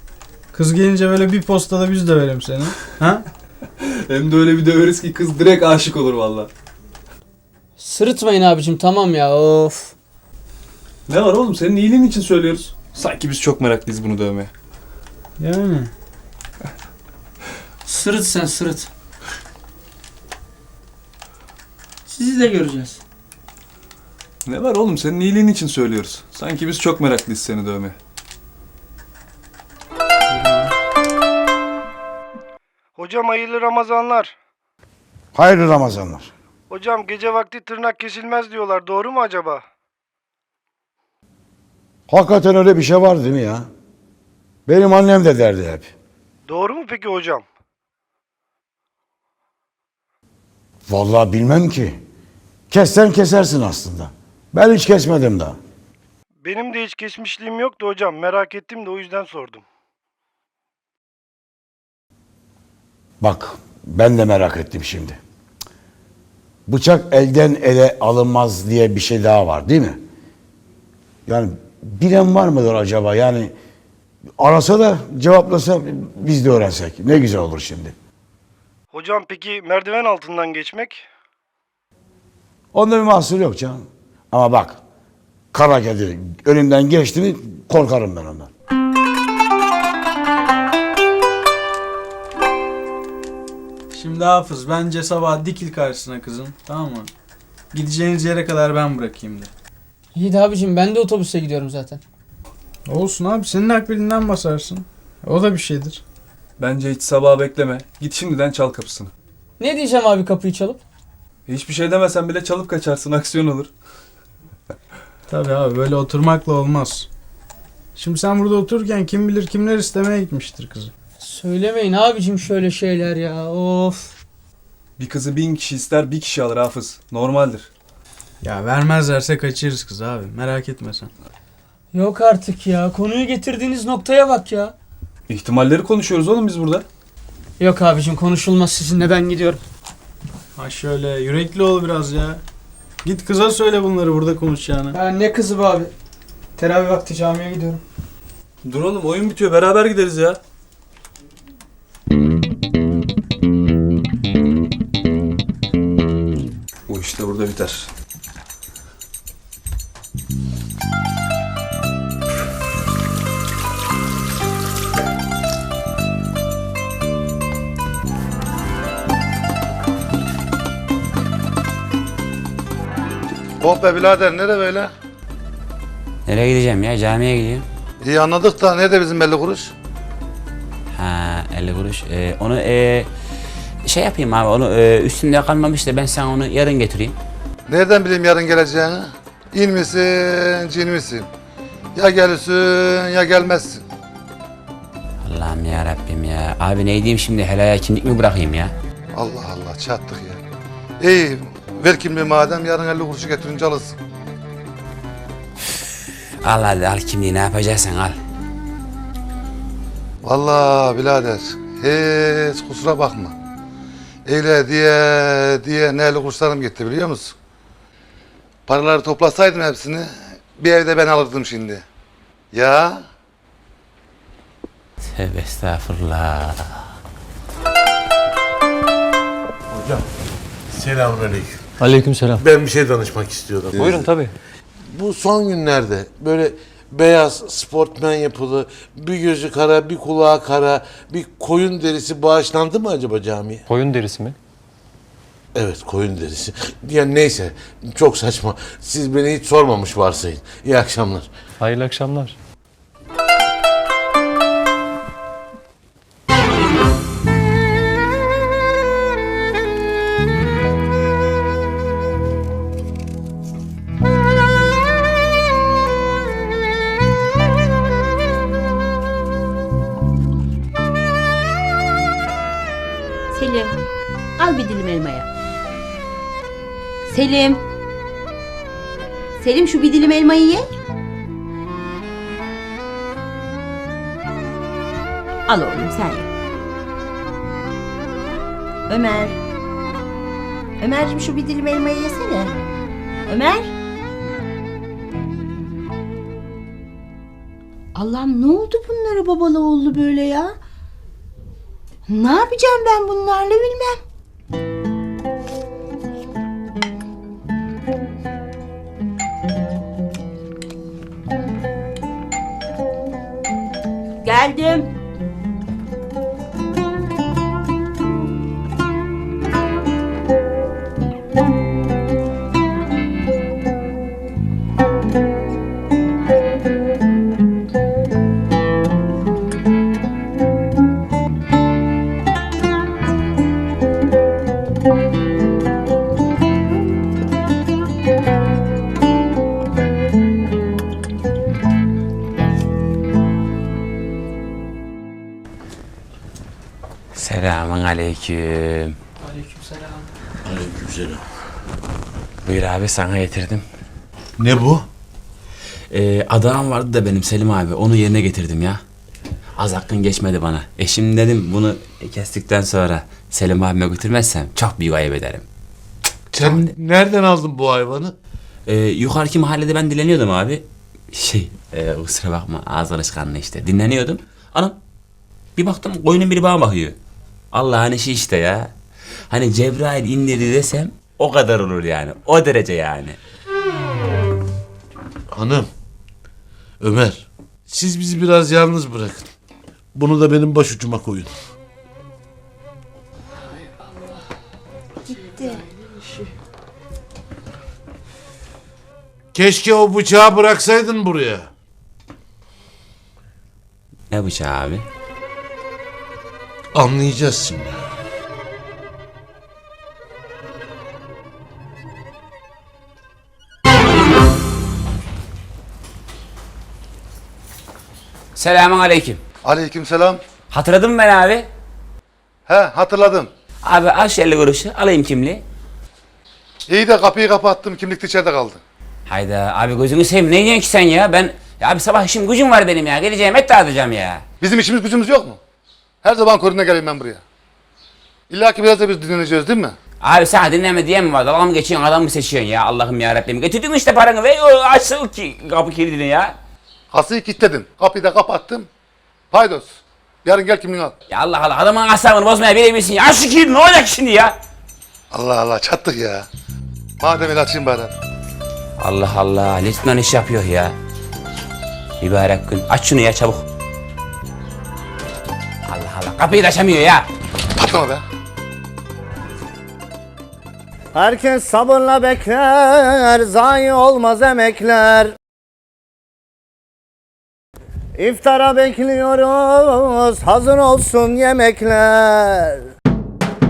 Kız gelince böyle bir postada biz de verelim seni. Ha? Hem de öyle bir döveriz ki kız direkt aşık olur valla. Sırıtmayın abicim tamam ya of. Ne var oğlum senin iyiliğin için söylüyoruz. Sanki biz çok meraklıyız bunu dövmeye. Yani. Sırıt sen sırıt. Sizi de göreceğiz. Ne var oğlum senin iyiliğin için söylüyoruz. Sanki biz çok meraklıyız seni dövmeye. Hocam hayırlı Ramazanlar. Hayırlı Ramazanlar. Hocam gece vakti tırnak kesilmez diyorlar. Doğru mu acaba? Hakikaten öyle bir şey var değil mi ya? Benim annem de derdi hep. Doğru mu peki hocam? Vallahi bilmem ki. Kessen kesersin aslında. Ben hiç kesmedim daha. Benim de hiç geçmişliğim yoktu hocam. Merak ettim de o yüzden sordum. Bak ben de merak ettim şimdi. Bıçak elden ele alınmaz diye bir şey daha var değil mi? Yani bilen var mıdır acaba? Yani arasa da cevaplasa biz de öğrensek. Ne güzel olur şimdi. Hocam peki merdiven altından geçmek? Onda bir mahsur yok canım. Ama bak kara kedi önümden geçti mi korkarım ben ondan. Şimdi Hafız bence sabah dikil karşısına kızım. Tamam mı? Gideceğiniz yere kadar ben bırakayım de. İyi de abicim ben de otobüse gidiyorum zaten. Olsun abi senin akbilinden basarsın. O da bir şeydir. Bence hiç sabah bekleme. Git şimdiden çal kapısını. Ne diyeceğim abi kapıyı çalıp? Hiçbir şey demesen bile çalıp kaçarsın aksiyon olur. Tabii abi böyle oturmakla olmaz. Şimdi sen burada otururken kim bilir kimler istemeye gitmiştir kızı. Söylemeyin abicim şöyle şeyler ya of. Bir kızı bin kişi ister bir kişi alır hafız. Normaldir. Ya vermezlerse kaçırırız kız abi merak etme sen. Yok artık ya konuyu getirdiğiniz noktaya bak ya. İhtimalleri konuşuyoruz oğlum biz burada. Yok abicim konuşulmaz sizinle ben gidiyorum. Ha şöyle yürekli ol biraz ya. Git kıza söyle bunları burada konuşacağını. Ya ne kızı be abi. Teravih vakti camiye gidiyorum. Dur oğlum oyun bitiyor beraber gideriz ya. Bu işte burada biter. Hop be birader nere böyle? Nereye gideceğim ya? Camiye gidiyorum. İyi anladık da nerede bizim belli kuruş? Ha 50 kuruş. Ee, onu ee, şey yapayım abi onu ee, üstünde kalmamış da ben sana onu yarın getireyim. Nereden bileyim yarın geleceğini? İn misin, cin misin? Ya gelirsin ya gelmezsin. Allah'ım ya Rabbim ya. Abi ne diyeyim şimdi helaya kimlik mi bırakayım ya? Allah Allah çattık ya. İyi ver kimliği madem yarın 50 kuruşu getirince alırsın. Al hadi al kimliği ne yapacaksan al. Vallahi birader hiç kusura bakma. Eyle diye diye ne 50 kuruşlarım gitti biliyor musun? Paraları toplasaydım hepsini bir evde ben alırdım şimdi. Ya Tövbe estağfurullah. Hocam selamünaleyküm. Aleykümselam. Ben bir şey danışmak istiyordum. Buyurun tabii. Bu son günlerde böyle beyaz sportmen yapılı, bir gözü kara, bir kulağı kara, bir koyun derisi bağışlandı mı acaba camiye? Koyun derisi mi? Evet koyun derisi. Yani neyse çok saçma. Siz beni hiç sormamış varsayın. İyi akşamlar. Hayırlı akşamlar. Selim. Selim şu bir dilim elmayı ye. Al oğlum sen ye. Ömer. Ömerciğim şu bir dilim elmayı yesene. Ömer. Allah'ım ne oldu bunlara babalı oğlu böyle ya? Ne yapacağım ben bunlarla bilmem. Geldim. Selamun aleyküm. Aleykümselam. Aleykümselam. Buyur abi sana getirdim. Ne bu? Ee, adağım vardı da benim Selim abi. Onu yerine getirdim ya. Az hakkın geçmedi bana. E şimdi dedim bunu kestikten sonra Selim abime götürmezsem çok büyük ayıp ederim. Sen nereden aldın bu hayvanı? Ee, yukarıki mahallede ben dileniyordum abi. Şey, e, kusura bakma ağız alışkanlığı işte. Dinleniyordum. Anam bir baktım koyunun biri bana bakıyor. Allah'ın işi işte ya. Hani Cebrail indirdi desem o kadar olur yani. O derece yani. Hanım. Ömer. Siz bizi biraz yalnız bırakın. Bunu da benim başucuma koyun. Gitti. Keşke o bıçağı bıraksaydın buraya. Ne bıçağı abi? Anlayacağız şimdi. Selamun aleyküm. Aleykümselam. Hatırladın mı ben abi? He hatırladım. Abi al şu 50 kuruşu alayım kimliği. İyi de kapıyı kapattım. Kimlik de içeride kaldı. Hayda abi gözünü seveyim ne diyorsun ki sen ya? Ben ya abi sabah işim gücüm var benim ya. Geleceğim et dağıtacağım ya. Bizim işimiz gücümüz yok mu? Her zaman koruna geleyim ben buraya. İlla ki biraz da biz dinleneceğiz değil mi? Abi sana dinleme diyen mi var? Dalga mı geçiyorsun adam mı seçiyorsun ya? Allah'ım ya Rabbim. Getirdin işte paranı ve o açsın ki kapı kilidini ya. Kasayı kilitledim. Kapıyı da kapattım. Paydos. Yarın gel kimliğini al. Ya Allah Allah adamın asabını bozmaya bilebilirsin ya. Aç şu kilidi ne olacak şimdi ya? Allah Allah çattık ya. Madem öyle açayım bari. Allah Allah lütfen iş yapıyor ya. Mübarek gün. Aç şunu ya çabuk. Allah Allah kapıyı da açamıyor ya. Patlama be. Herkes sabırla bekler, zayi olmaz emekler. İftara bekliyoruz, hazır olsun yemekler.